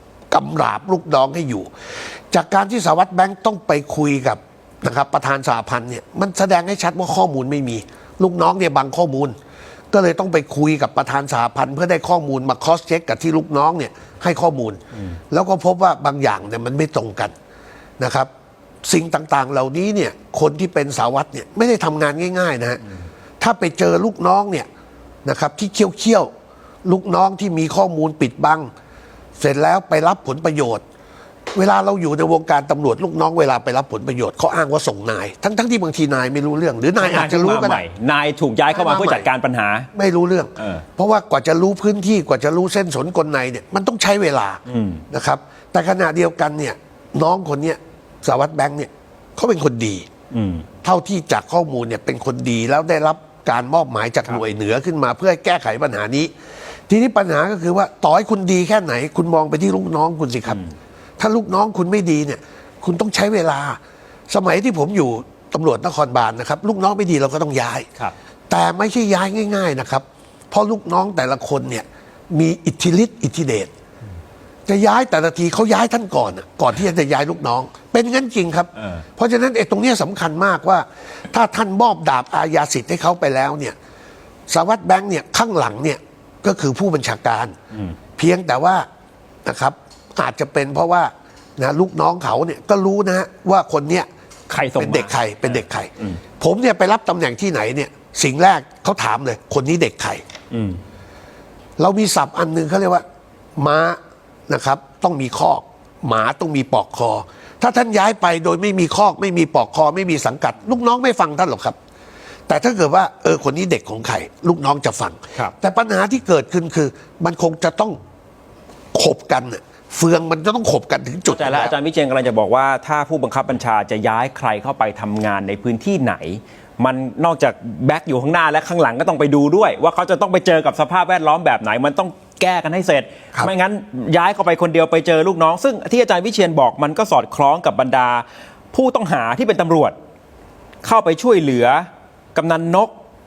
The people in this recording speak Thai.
กำราบลูกน้องให้อยู่ จากการที่สารวัตรแบงค์ต้องไปคุยกับ นะครับประธานสหพันธ์เนี่ยมันแสดงให้ชัดว่าข้อมูลไม่มี ลูกน้องเนี่ยบังข้อมูล ก็เลยต้องไปคุยกับประธานสหพันธ์เพื่อได้ข้อมูลมาคอสเช็คกับที่ลูกน้องเนี่ยให้ข้อมูล แล้วก็พบว่าบางอย่างเนี่ยมันไม่ตรงกันนะครับ สิ่งต่างๆเหล่านี้เนี่ยคนที่เป็นสารวัตรเนี่ยไม่ได้ทำงานง่าย ๆนะฮะถ้าไปเจอลูกน้องเนี่ยนะครับที่เคี่ยวเคี่ยวๆลูกน้องที่มีข้อมูลปิดบัง เสร็จแล้วไปรับผลประโยชน์ เวลาเราอยู่ในวงการตำรวจลูกน้องเวลาไปรับผลประโยชน์เขาอ้างว่าส่งนาย ทั้งๆที่บางทีนายไม่รู้เรื่อง หรือนายอาจจะรู้ก็ใหได้ม่นายถูกย้ายเข้ามามาเพื่อใหม่จัดการปัญหา ไม่รู้เรื่องเออเพราะว่ากว่าจะรู้พื้นที่กว่าจะรู้เส้นสนกลในเนี่ยมันต้องใช้เวลานะครับ แต่ขณะเดียวกันเนี่ยน้องคนเนี้ยสารวัตรแบงค์เนี่ยเขาเป็นคนดีอืมเท่าที่จากข้อมูลเนี่ยเป็นคนดีแล้วได้รับการมอบหมายจากหน่วยเหนือขึ้นมาเพื่อให้แก้ไขปัญหานี้ ทีนี้ปัญหาก็คือว่าต่อให้คุณดีแค่ไหน คุณมองไปที่ลูกน้องคุณสิครับ ถ้าลูกน้องคุณไม่ดีเนี่ย คุณต้องใช้เวลา สมัยที่ผมอยู่ตำรวจนครบาลนะครับ ลูกน้องไม่ดีเราก็ต้องย้าย ครับ แต่ไม่ใช่ย้ายง่าย ๆนะครับ เพราะลูกน้องแต่ละคนเนี่ยมีอิทธิฤทธิ์อิทธิเดชจะย้ายแต่ละทีเขาย้ายท่านก่อนอะก่อนที่จะย้ายลูกน้อง เป็นงั้นจริงครับ เออ เพราะฉะนั้นไอ้ตรงเนี้ยสำคัญมากว่า ถ้าท่านมอบดาบอาญาสิทธิ์ให้เขาไปแล้วเนี่ยสารวัตรแบงค์เนี่ยข้างหลังเนี่ยก็คือผู้บัญชาการ เพียงแต่ว่านะครับ อาจจะเป็นเพราะว่านะลูกน้องเขาเนี่ยก็รู้นะฮะว่าคนเนี้ยใครส่งเป็นมาเด็กใครเป็นเด็กใครผมเนี่ยไปรับตำแหน่งที่ไหนเนี่ย สิ่งแรกเขาถามเลย คนนี้เด็กใครอืม เรามีศัพท์อันหนึ่งเขาเรียกว่า ม้านะครับ ต้องมีคอก หมาต้องมีปอกคอ ถ้าท่านย้ายไปโดยไม่มีคอก ไม่มีปอกคอ ไม่มีสังกัด ลูกน้องไม่ฟังท่านหรอกครับ แต่ถ้าเกิดว่าเออคนนี้เด็กของใครลูกน้องจะฟัง ครับ แต่ปัญหาที่เกิดขึ้นคือ มันคงจะต้องขบกันน่ะ เฟืองมันจะต้องขบกันถึงจุดแต่ละอาจารย์วิเชียนกำลังจะบอกว่าถ้าผู้บังคับบัญชาจะย้ายใครเข้าไปทำงานในพื้นที่ไหน มันนอกจากแบ็กอยู่ข้างหน้าและข้างหลังก็ต้องไปดูด้วย ว่าเขาจะต้องไปเจอกับสภาพแวดล้อมแบบไหน มันต้องแก้กันให้เสร็จครับไม่งั้นย้ายเข้าไปคนเดียวไปเจอลูกน้อง ซึ่งที่อาจารย์วิเชียนบอกมันก็สอดคล้องกับบรรดา ผู้ต้องหาที่เป็นตำรวจ เข้าไปช่วยเหลือกำนันนก